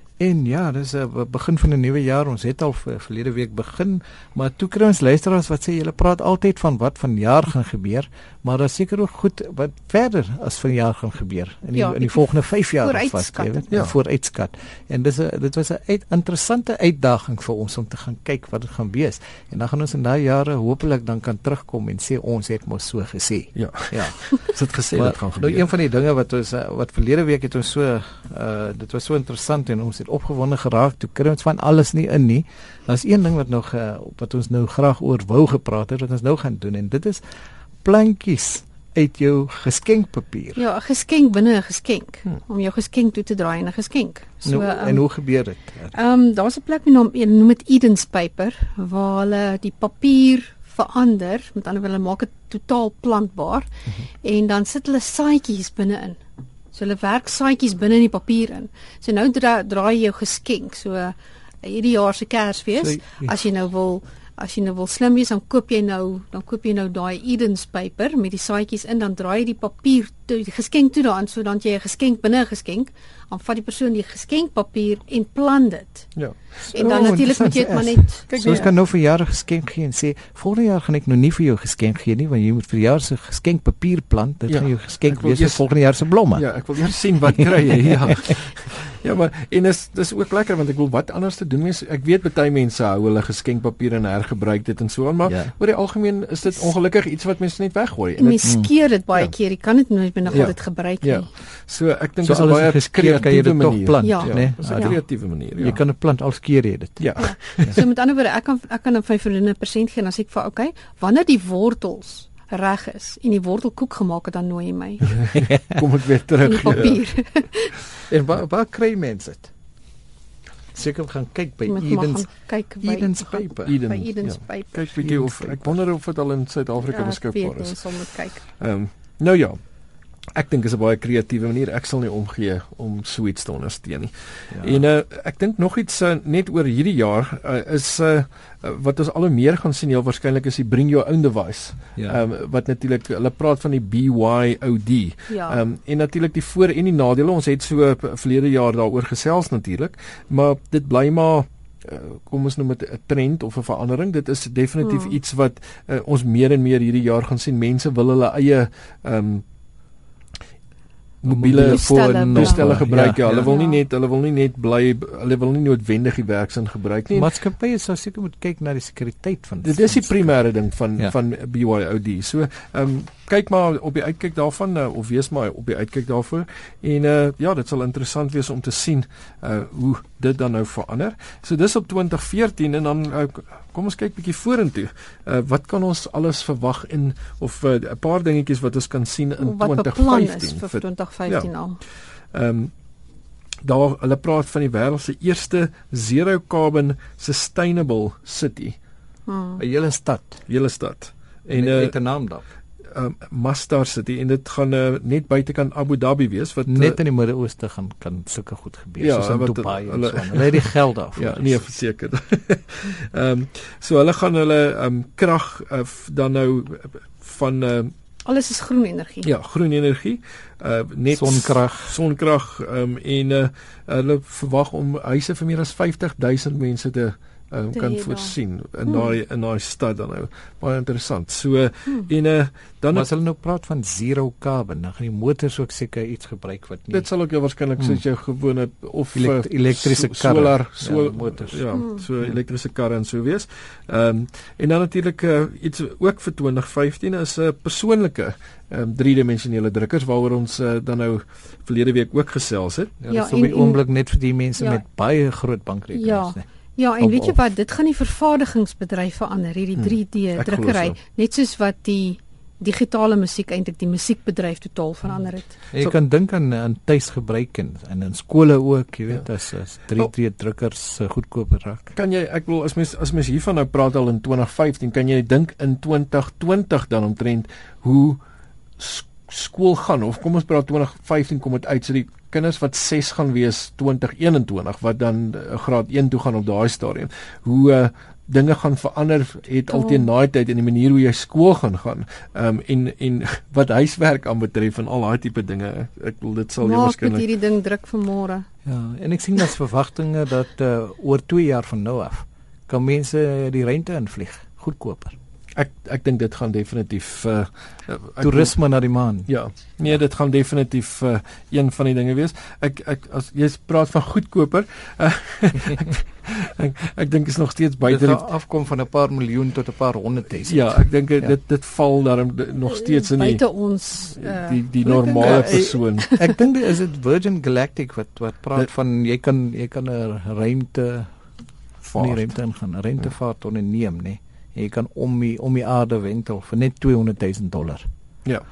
en ja, dis 'n be- begin van 'n nuwe jaar. Ons het al ver- verlede week begin, maar toe kry ons luisteraars wat sê julle praat altyd van wat vanjaar gaan gebeur, maar daar is seker ook goed wat verder as vanjaar gaan gebeur in die, Ja, in die bietjie volgende 5 jaar vooruitskat. ja. Ja. vooruitskat. En dis 'n dit was 'n uit, interessante uitdaging vir ons om te gaan kyk wat dit gaan wees. En dan gaan ons in daai jare hopelik dan kan terugkom en sê ons het mos so gesê. Ja, Ja. ons het gesê dit gaan gebeur. Nou een van die dinge wat ons eh, wat verlede week het ons so uh dit was so interessant en ons het opgewonde geraak toe kry ons van alles nie in nie. Daar's een ding wat nog uh, wat ons nou graag oor wou gepraat het wat ons nou gaan doen en dit is plantjies uit jou geskenkpapier. Ja, 'n geskenk binne 'n geskenk Hmm. om jou geskenk toe te draai in 'n geskenk. So Hm. nou, en hoe gebeur dit? Ehm um, daar's 'n plek met naam een noem dit Eden's Paper waar hulle die papier verander, met ander woorde hulle maak dit totaal plantbaar Mhm. en dan sit hulle saadjies binne-in. So hulle werk saadjies binne in die papier in. So nou dra, draai jy jou geskenk. So eh, hierdie jaar se Kersfees, So, as jy nou wil as jy nou wil slim wees, dan koop jy nou dan koop jy nou daai Eden's Paper met die saadjies in, dan draai jy die papier toe, die geskenk toe daaraan sodat jy 'n geskenk binne 'n geskenk, dan vat die persoon die geskenkpapier en plant dit. ja. En dan Oh, natuurlik moet jy dit maar interessant, net Kyk, so ons kan nou vir jare geskenk gee en sê volgende jaar gaan ek nou nie vir jou geskenk gee nie want jy moet vir jaar se geskenkpapier plant. Dit Ja, ja, gaan jou geskenk ek wil wees vir eers- volgende jaar se blomme. Ja, ek wil eers sien wat kry jy. Ja. Ja, maar en is dis ook lekker want ek wil wat anders te doen mense. Ek weet baie mense hou hulle geskenkpapier en hergebruik dit en so aan, maar Ja. ja. oor die algemeen is dit ongelukkig iets wat mense net weggooi. en En dit, mens skeer dit baie Ja. keer. Jy kan dit nooit binne Ja. ja. dit gebruik ja. nie. So ek dink So dis 'n alles baie geskeer kan jy kreatiewe dit tog manier. plant, Ja. ja. né? Dis Ja, 'n Ja. kreatiewe manier. Ja. Jy kan 'n plant al skeer jy dit. ja. So met ander woorde, ek kan ek kan aan my vriendinne persent gee en dan sê ek vir okay, wanneer die wortels reg is en die wortelkoek gemaak het dan nooi jy my Kom ek weer in die terug. Ja. papier. En waar waar kry mense dit? Seker gaan kyk by Jy moet maar Edens gaan kyk by Edens paper. Eden. by Eden's Ja. Paper. Kyk bietjie of ek wonder of dit al in Suid-Afrika ja, beskikbaar is. Ons moet kyk. Ehm um, nou ja. Ek dink is 'n baie kreatiewe manier. Ek sal nie omgee om so iets te ondersteun nie. Ja. En uh, ek dink nog iets uh, net oor hierdie jaar uh, is uh, uh, wat ons al hoe meer gaan sien heel waarskynlik is die bring your own device. Ehm ja. um, wat natuurlik hulle praat van die BYOD. Ehm Ja. Ehm um, en natuurlik die voor en die nadele. Ons het so eh, p- verlede jaar daaroor gesels natuurlik, maar dit bly maar uh, kom ons noem dit 'n trend of 'n verandering. Dit is definitief Hmm. hmm. iets wat uh, ons meer en meer hierdie jaar gaan sien. Mense wil hulle eie ehm um, mobiele toestelle toestelle gebruik. Ja, ja, hulle wil nie Ja. net hulle wil nie net bly hulle wil nie noodwendig die werksin gebruik nie. Maatskappye sou seker moet kyk na die sekuriteit van Dit is die primêre ding van Ja. ja. van BYOD. So, ehm um, kyk maar op die uitkyk daarvan uh, of wees maar op die uitkyk daarvoor en uh, ja, dit sal interessant wees om te sien uh, hoe dit dan nou verander. So dis op 2014 en dan uh, kom ons kyk bietjie vorentoe. Uh, wat kan ons alles verwag in of uh, 'n paar dingetjies wat ons kan sien in wat beplan is 2015 vir vir 2015 ja. al. Ehm um, daar hulle praat van die wêreld se eerste zero carbon sustainable city, Hmm. 'n hele stad hele stad. en eh, En uh, met 'n naam daar. um, Masdar City en dit gaan uh, net buitekant Abu Dhabi wees wat eh, Net in die Midde-Ooste gaan kan sulke goed gebeur ja, Ja, soos in wat- Dubai en hulle- so. aan. Hulle het die geld uh, daarvoor. ja nee verseker. Ehm um, so hulle gaan hulle ehm um, krag uh, f- dan nou uh, van uh, Alles is groen energie. ja groen energie uh, net Sonkrag. sonkrag ehm um, en uh, hulle verwag om huise vir meer as 50000 mense te um, Te kan hê daar. voorsien in Hmm. daai in daai stad dan nou baie interessant. So uh, Hmm. en uh, dan Maar as hulle nou praat van zero carbon, dan gaan die motors ook seker iets gebruik wat nie Dit sal ook jou waarskynlik Hmm. hmm. soos jou gewone of Elekt- eh, elektriese so- karre. solar Ja, so, motors. motors. Ja, Hmm. so elektriese karre en so wees. Ehm um, en dan natuurlik uh, iets ook vir 2015 is 'n uh, persoonlike ehm um, driedimensionele drukkers waaroor ons uh, dan nou verlede week ook gesels het. ja, Ja, dit is op die en- en- oomblik net vir die mense Ja. met baie groot bankrekenings, Ja. né? Ja, en Om- weet jy om- wat, dit gaan die vervaardigingsbedryf verander, hierdie Hmm, 3D ek glo drukkery, so. net soos wat die digitale musiek eintlik die musiekbedryf totaal Hm. verander het. En Jy So- kan dink aan aan tuisgebruik en en in skole ook, jy weet, as as 3D drukkers eh, goedkoper raak. Kan jy ek wil as mens as mens hiervan nou praat al in 2015, kan jy dink in 2020 dan omtrent hoe sk- skool gaan of kom ons praat 2015 kom dit uit so die kinders wat 6 gaan wees 2021 wat dan eh, graad 1 toe gaan op daai stadium. Hoe uh, dinge gaan verander het al teen daai tyd en die manier hoe jy skool gaan gaan. Ehm um, en en wat huiswerk aanbetref en al daai tipe dinge, ek wil dit sal jy Maak met waarskynlik hierdie ding druk vir môre. Ja, en ek sien daar's verwagtinge dat uh, oor 2 jaar van nou af kan mense die rente invlieg, goedkoper. ek ek dink dit gaan definitief uh, uh, ek- Toerisme na die maan. Ja, nee, dit gaan definitief uh, een van die dinge wees. Ek ek as jy praat van goedkoper, uh, ek ek, ek dink is nog steeds Dit buite die gaan afkom van 'n paar miljoen tot 'n paar honderd duisend. Ja, ek dink Ja. dit dit val daarom d- nog steeds in die buite ons uh, die die maar ek dink, normale eh, persoon. Ek dink dit is dit Virgin Galactic wat wat praat Dit- van jy kan jy kan 'n rente van die Vaart. rente ingaan, 'n rentevaart onderneem, nê. En Jy kan om die om die aarde wentel vir net 200 000 dollar. Ja.